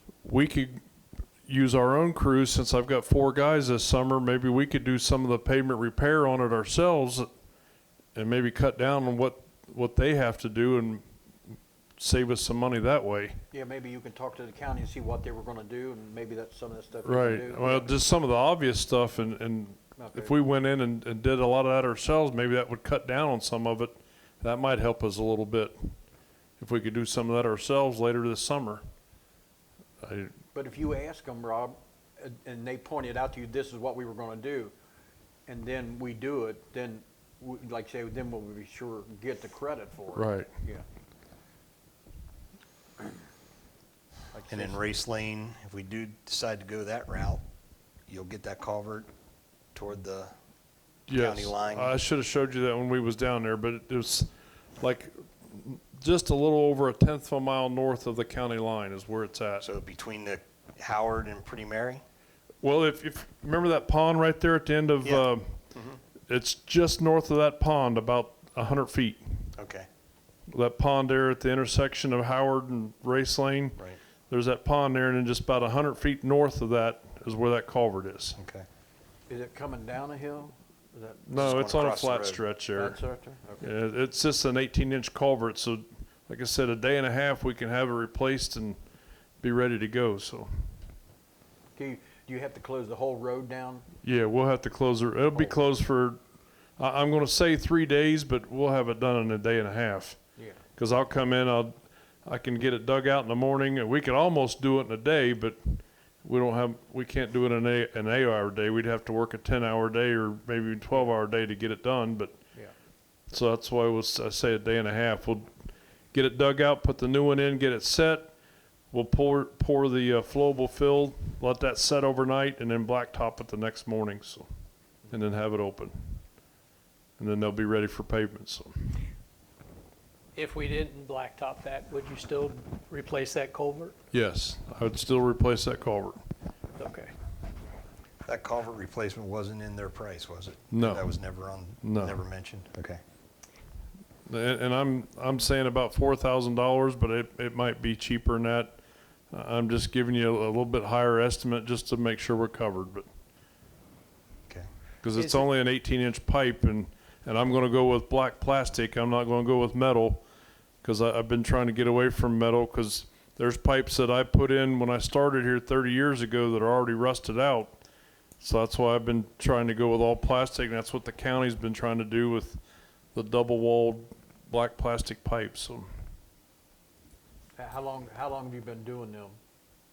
we could use our own crews, since I've got four guys this summer, maybe we could do some of the pavement repair on it ourselves and maybe cut down on what, what they have to do and save us some money that way. Yeah, maybe you can talk to the county and see what they were gonna do, and maybe that's some of that stuff. you can Right, do. well, just some of the obvious stuff and, and if Okay. we went in and, and did a lot of that ourselves, maybe that would cut down on some of it. That might help us a little bit, if we could do some of that ourselves later this summer. I, But if you ask them, Rob, and- and they pointed out to you, this is what we were gonna do, and then we do it, then, we- like you say, then we'll be sure and get the credit for it. Right. Yeah. Like you And said, then race lane, if we do decide to go that route, you'll get that culvert toward the county Yes, line. I should have showed you that when we was down there, but it was like just a little over a tenth of a mile north of the county line is where it's at. So between the Howard and Pretty Mary? Well, if, if, remember that pond right there at the end of, Yeah. Mm-hmm. uh, it's just north of that pond, about a hundred feet. Okay, That pond there at the intersection of Howard and Race Lane. Right. There's that pond there and then just about a hundred feet north of that is where that culvert is. okay. Is it coming down a hill? Is that? Just No, going it's on a across the flat road. stretch there. That's out there? Okay. Yeah, Uh, it's just an eighteen inch culvert, so like I said, a day and a half, we can have it replaced and be ready to go, so. Do you, do you have to close the whole road down? Yeah, we'll have to close it, it'll be closed for, I, I'm gonna say three days, but we'll have it done in a day and a half. Yeah. Cause I'll come in, I'll, I can get it dug out in the morning, and we could almost do it in a day, but we don't have, we can't do it in a, an eight hour day, we'd have to work a ten hour day or maybe twelve hour day to get it done, but Yeah. So that's why I was, I say a day and a half. We'll get it dug out, put the new one in, get it set. We'll pour, pour the uh, flowable fill, let that set overnight and then blacktop it the next morning, so. And then have it open. And then they'll be ready for pavement, so. If we didn't blacktop that, would you still replace that culvert? Yes, I would still replace that culvert. Okay. That culvert replacement wasn't in their price, was it? No. That was never on, No. never mentioned? Okay. And, and I'm, I'm saying about four thousand dollars, but it, it might be cheaper than that. Uh, I'm just giving you a little bit higher estimate just to make sure we're covered, but. Okay. Because Is it's it- only an 18 inch pipe and, and I'm going to go with black plastic. I'm not going to go with metal because I've been trying to get away from metal because there's pipes that I put in when I started here 30 years ago that are already rusted out. So that's why I've been trying to go with all plastic. And that's what the county's been trying to do with the double walled black plastic pipes. So How- How long, how long have you been doing them?